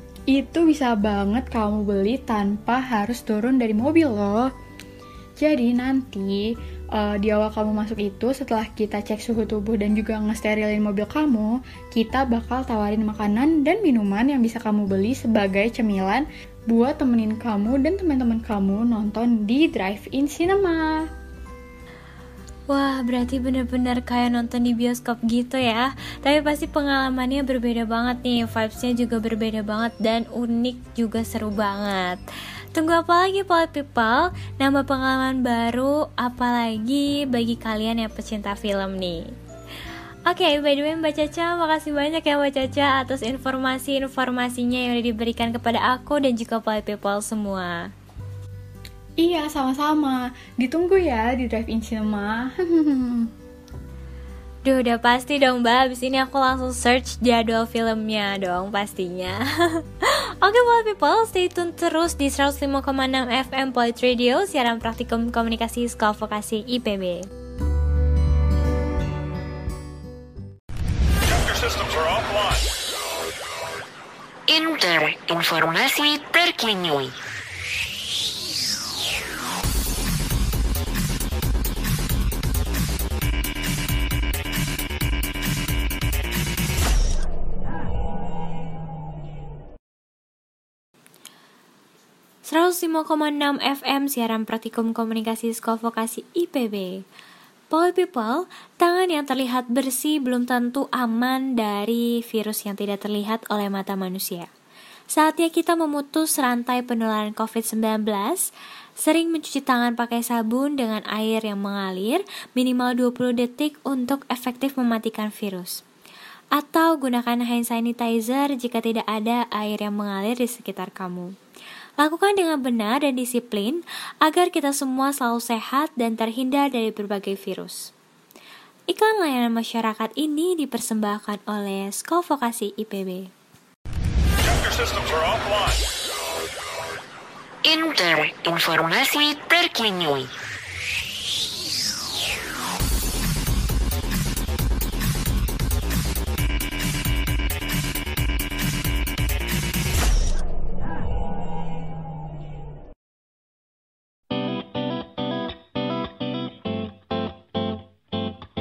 itu bisa banget kamu beli tanpa harus turun dari mobil loh. Jadi nanti uh, di awal kamu masuk itu setelah kita cek suhu tubuh dan juga ngesterilin mobil kamu, kita bakal tawarin makanan dan minuman yang bisa kamu beli sebagai cemilan buat temenin kamu dan teman-teman kamu nonton di drive-in cinema. Wah, berarti bener-bener kayak nonton di bioskop gitu ya. Tapi pasti pengalamannya berbeda banget nih, vibes-nya juga berbeda banget dan unik juga seru banget. Tunggu apa lagi Polite People? Nambah pengalaman baru, apalagi bagi kalian yang pecinta film nih. Oke, okay, by the way Mbak Caca, makasih banyak ya Mbak Caca atas informasi-informasinya yang udah diberikan kepada aku dan juga Polite People semua. Iya, sama-sama. Ditunggu ya di Drive-In Cinema. Duh, udah pasti dong Mbak, abis ini aku langsung search jadwal filmnya dong pastinya Oke okay, Polite People, stay tune terus di 105,6 FM Polite Radio Siaran Praktikum Komunikasi Sekolah Vokasi IPB. Inter, informasi terkini. Enam FM siaran praktikum komunikasi sekolah vokasi IPB. Paul People, tangan yang terlihat bersih belum tentu aman dari virus yang tidak terlihat oleh mata manusia. Saatnya kita memutus rantai penularan COVID-19, sering mencuci tangan pakai sabun dengan air yang mengalir minimal 20 detik untuk efektif mematikan virus. Atau gunakan hand sanitizer jika tidak ada air yang mengalir di sekitar kamu. Lakukan dengan benar dan disiplin agar kita semua selalu sehat dan terhindar dari berbagai virus. Iklan layanan masyarakat ini dipersembahkan oleh Sekolah Vokasi IPB. Inter, informasi terkini.